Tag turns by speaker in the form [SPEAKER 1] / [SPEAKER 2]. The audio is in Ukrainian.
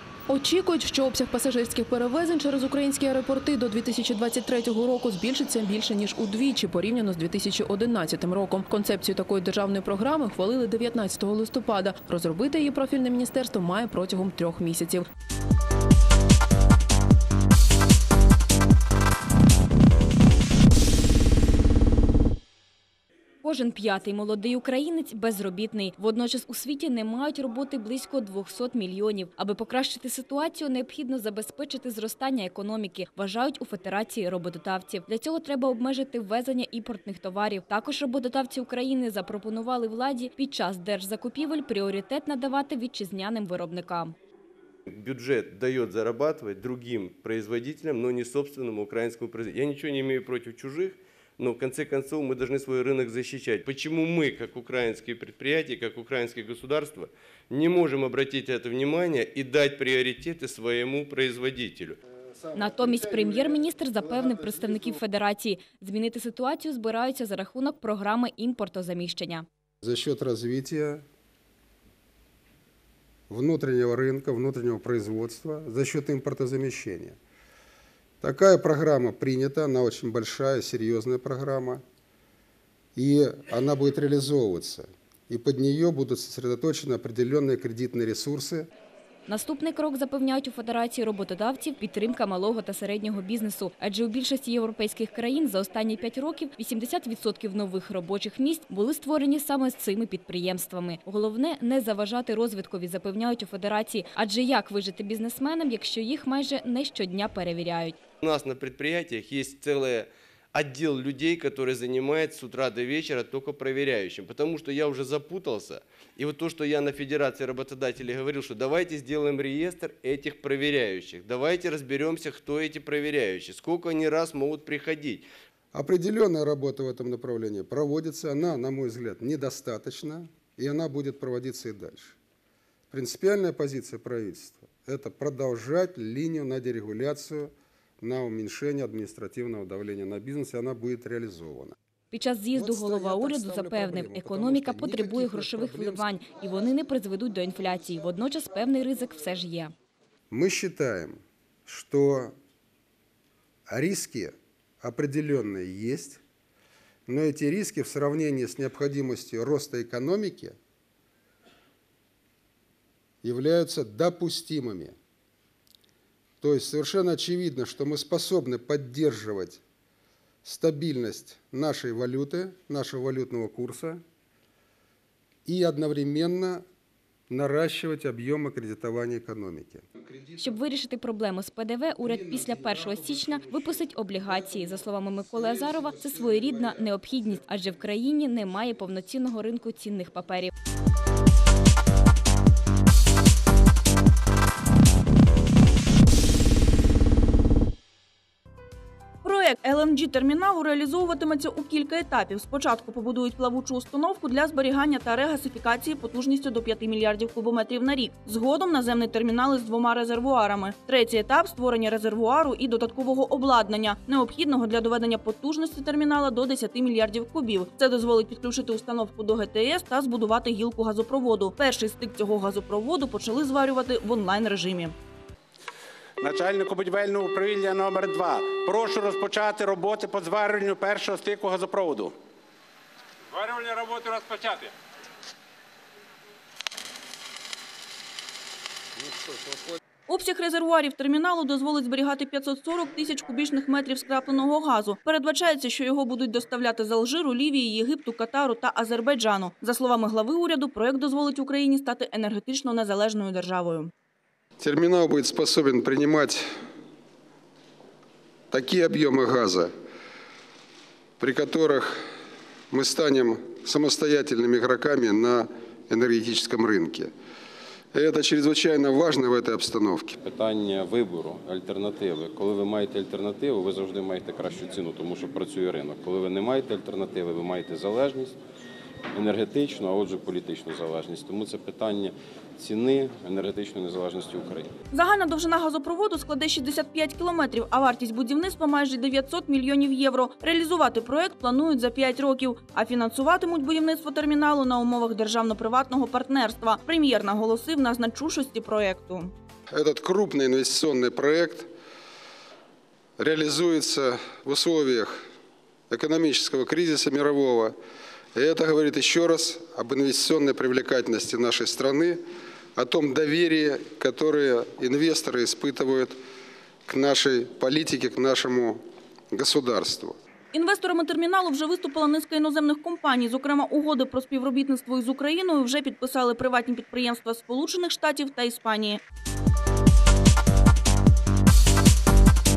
[SPEAKER 1] Очікують, що обсяг пасажирських перевезень через українські аеропорти до 2023 року збільшиться більше ніж удвічі порівняно з 2011 роком. Концепцію такої державної програми хвалили 19 листопада. Розробити її профільне міністерство має протягом трьох місяців.
[SPEAKER 2] Кожен п'ятий молодий українець безробітний. Водночас у світі не мають роботи близько 200 мільйонів. Аби покращити ситуацію, необхідно забезпечити зростання економіки, вважають у Федерації роботодавців. Для цього треба обмежити ввезення імпортних товарів. Також роботодавці України запропонували владі під час держзакупівель пріоритет надавати вітчизняним виробникам.
[SPEAKER 3] бюджет дает зарабатывать другим производителям, но не собственному украинскому производителю. Я ничего не имею против чужих, Но в конце концов мы должны свой рынок защищать. Почему мы, как украинские предприятия, как украинское государство, не можем обратить это внимание и дать приоритеты своему производителю?
[SPEAKER 2] Натомість прем'єр-міністр запевнив представників федерації, змінити ситуацію збираються за рахунок програми імпортозаміщення.
[SPEAKER 4] За счет развития внутреннего рынка, внутреннего производства, за счет импортозамещения – Такая программа принята, она очень большая, серьезная программа, и она будет реализовываться. И под нее будут сосредоточены определенные кредитные ресурсы,
[SPEAKER 2] Наступний крок запевняють у Федерації роботодавців підтримка малого та середнього бізнесу. Адже у більшості європейських країн за останні 5 років 80% нових робочих місць були створені саме з цими підприємствами. Головне не заважати розвиткові, запевняють у Федерації. Адже як вижити бізнесменам, якщо їх майже не щодня перевіряють?
[SPEAKER 3] У нас на предприятиях есть целый отдел людей, который занимается с утра до вечера только проверяющим. Потому что я уже запутался. И вот то, что я на Федерации работодателей говорил, что давайте сделаем реестр этих проверяющих. Давайте разберемся, кто эти проверяющие, сколько они раз могут приходить.
[SPEAKER 4] Определенная работа в этом направлении проводится. Она, на мой взгляд, недостаточна, и она будет проводиться и дальше. Принципиальная позиция правительства – это продолжать линию на дерегуляцию, на уменьшення адміністративного давлення на бізнес и она будет реализована.
[SPEAKER 2] Під час з'їзду голова уряду запевнив, економіка потребує грошових вливань, і вони не призведуть до інфляції. Водночас певний ризик все ж є.
[SPEAKER 4] Ми вважаємо, що риски определенные є, але ці ризики в сравнении з необходимостью росту економіки являются допустимыми. То есть совершенно очевидно, что мы способны поддерживать стабильность нашей валюты, нашего валютного курса и одновременно наращувати об'єми кредитування економіки,
[SPEAKER 2] щоб вирішити проблему з ПДВ. Уряд після 1 січня випустить облігації. За словами Миколи Азарова, це своєрідна необхідність, адже в країні немає повноцінного ринку цінних паперів.
[SPEAKER 5] LNG терміналу реалізовуватиметься у кілька етапів. Спочатку побудують плавучу установку для зберігання та регасифікації потужністю до 5 мільярдів кубометрів на рік. Згодом наземний термінал із двома резервуарами. Третій етап створення резервуару і додаткового обладнання, необхідного для доведення потужності термінала до 10 мільярдів кубів. Це дозволить підключити установку до ГТС та збудувати гілку газопроводу. Перший стик цього газопроводу почали зварювати в онлайн режимі.
[SPEAKER 6] Начальнику будівельного управління номер 2 Прошу розпочати роботи по зварюванню першого стику газопроводу.
[SPEAKER 7] Зварювальні роботи розпочати.
[SPEAKER 5] Обсяг резервуарів терміналу дозволить зберігати 540 тисяч кубічних метрів скрапленого газу. Передбачається, що його будуть доставляти з Алжиру, Лівії, Єгипту, Катару та Азербайджану. За словами глави уряду, проект дозволить Україні стати енергетично незалежною державою.
[SPEAKER 4] Терминал будет способен принимать такие объемы газа, при которых мы станем самостоятельными игроками на энергетическом рынке. Це чрезвичайно важливо в этой обстановці.
[SPEAKER 8] Питання вибору, альтернативи. Коли ви маєте альтернативу, ви завжди маєте кращу ціну, тому що працює ринок. Коли ви не маєте альтернативи, ви маєте залежність енергетичну, а отже, політичну залежність. Тому це питання ціни енергетичної незалежності України.
[SPEAKER 5] Загальна довжина газопроводу складе 65 кілометрів, а вартість будівництва майже 900 мільйонів євро. Реалізувати проект планують за 5 років, а фінансуватимуть будівництво терміналу на умовах державно-приватного партнерства. Прем'єр наголосив на значущості проекту.
[SPEAKER 4] Этот крупный инвестиционный проект реализуется в условиях экономического кризиса мирового. И это говорит еще раз об инвестиционной привлекательности нашей страны, о том доверии, которое инвесторы испытывают к нашей политике, к нашему государству.
[SPEAKER 5] Інвесторами терміналу вже виступила низка іноземних компаній. Зокрема, угоди про співробітництво із Україною вже підписали приватні підприємства Сполучених Штатів та Іспанії.